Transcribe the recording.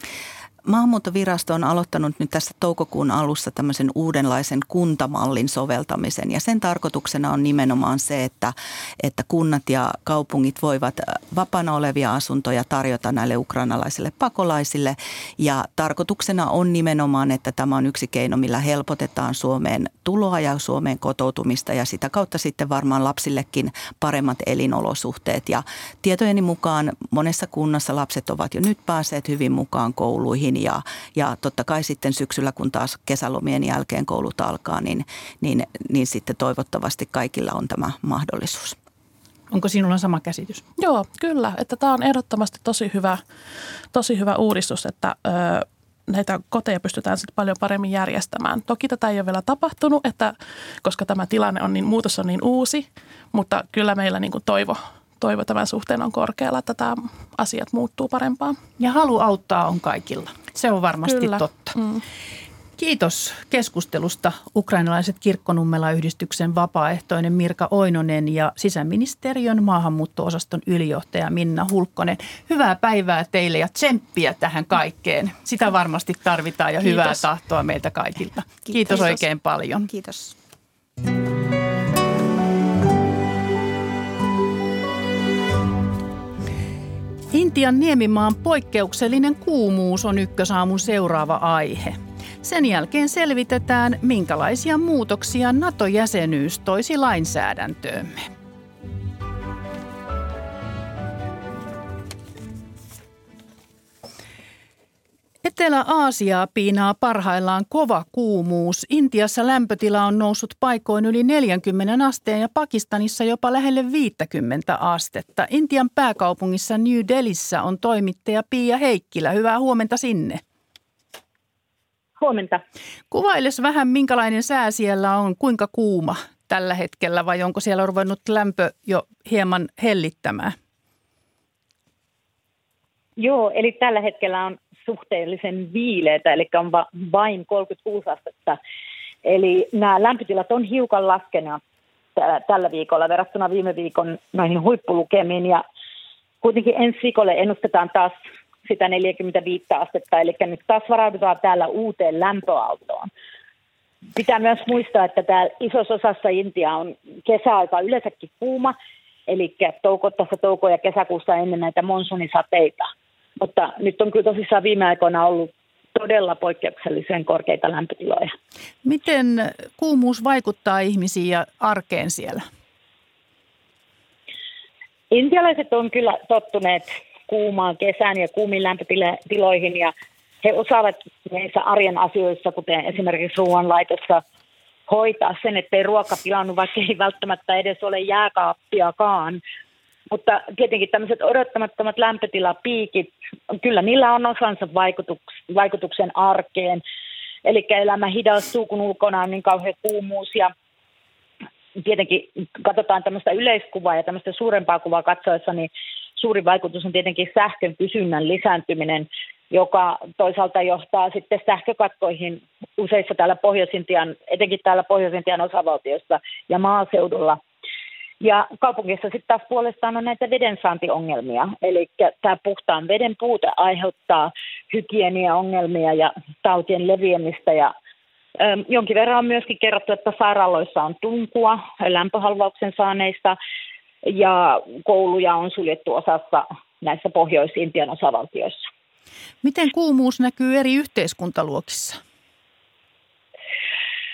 Maahanmuuttovirasto on aloittanut nyt tässä toukokuun alussa tämmöisen uudenlaisen kuntamallin soveltamisen. Ja sen tarkoituksena on nimenomaan se, että, että kunnat ja kaupungit voivat vapaana olevia asuntoja tarjota näille ukrainalaisille pakolaisille. Ja tarkoituksena on nimenomaan, että tämä on yksi keino, millä helpotetaan Suomeen tuloa ja Suomeen kotoutumista. Ja sitä kautta sitten varmaan lapsillekin paremmat elinolosuhteet. Ja tietojeni mukaan monessa kunnassa lapset ovat jo nyt päässeet hyvin mukaan kouluihin ja, ja totta kai sitten syksyllä, kun taas kesälomien jälkeen koulut alkaa, niin, niin, niin sitten toivottavasti kaikilla on tämä mahdollisuus. Onko sinulla sama käsitys? Joo, kyllä. Että tämä on ehdottomasti tosi hyvä, tosi hyvä uudistus, että ö, näitä koteja pystytään sitten paljon paremmin järjestämään. Toki tätä ei ole vielä tapahtunut, että, koska tämä tilanne on niin, muutos on niin uusi, mutta kyllä meillä niin kuin toivo, toivo tämän suhteen on korkealla, että tämä asiat muuttuu parempaan. Ja halu auttaa on kaikilla. Se on varmasti Kyllä. totta. Mm. Kiitos keskustelusta ukrainalaiset kirkkonummela-yhdistyksen vapaaehtoinen Mirka Oinonen ja sisäministeriön maahanmuutto-osaston ylijohtaja Minna Hulkkonen. Hyvää päivää teille ja tsemppiä tähän kaikkeen. Sitä varmasti tarvitaan ja Kiitos. hyvää tahtoa meiltä kaikilta. Kiitos, Kiitos oikein paljon. Kiitos. Intian niemimaan poikkeuksellinen kuumuus on ykkösaamun seuraava aihe. Sen jälkeen selvitetään, minkälaisia muutoksia NATO-jäsenyys toisi lainsäädäntöömme. Etelä-Aasiaa piinaa parhaillaan kova kuumuus. Intiassa lämpötila on noussut paikoin yli 40 asteen ja Pakistanissa jopa lähelle 50 astetta. Intian pääkaupungissa New Delhissä on toimittaja Pia Heikkilä. Hyvää huomenta sinne. Huomenta. Kuvailes vähän, minkälainen sää siellä on, kuinka kuuma tällä hetkellä vai onko siellä ruvennut lämpö jo hieman hellittämään? Joo, eli tällä hetkellä on suhteellisen viileitä, eli on va- vain 36 astetta. Eli nämä lämpötilat on hiukan laskenut tällä viikolla verrattuna viime viikon noihin huippulukemiin ja kuitenkin ensi viikolle ennustetaan taas sitä 45 astetta, eli nyt taas varaudutaan täällä uuteen lämpöaaltoon. Pitää myös muistaa, että täällä isossa osassa Intia on kesäaika yleensäkin kuuma, eli touko, tässä touko- ja kesäkuussa ennen näitä monsunisateita. Mutta nyt on kyllä tosissaan viime aikoina ollut todella poikkeuksellisen korkeita lämpötiloja. Miten kuumuus vaikuttaa ihmisiin ja arkeen siellä? Intialaiset on kyllä tottuneet kuumaan kesään ja kuumiin lämpötiloihin ja he osaavat näissä arjen asioissa, kuten esimerkiksi ruoanlaitossa, hoitaa sen, ettei ruoka pilannut, vaikka ei välttämättä edes ole jääkaappiakaan. Mutta tietenkin tämmöiset odottamattomat lämpötilapiikit, kyllä niillä on osansa vaikutuks- vaikutuksen arkeen. Eli elämä hidastuu, kun ulkona on niin kauhean kuumuus ja tietenkin katsotaan tämmöistä yleiskuvaa ja tämmöistä suurempaa kuvaa katsoessa, niin suuri vaikutus on tietenkin sähkön kysynnän lisääntyminen, joka toisaalta johtaa sitten sähkökatkoihin useissa täällä Pohjois-Intian, etenkin täällä Pohjois-Intian osavaltiossa ja maaseudulla. Ja kaupungissa sitten taas puolestaan on näitä vedensaantiongelmia, eli tämä puhtaan veden puute aiheuttaa hygieniaongelmia ja tautien leviämistä ja Jonkin verran on myöskin kerrottu, että sairaaloissa on tunkua lämpöhalvauksen saaneista ja kouluja on suljettu osassa näissä Pohjois-Intian osavaltioissa. Miten kuumuus näkyy eri yhteiskuntaluokissa?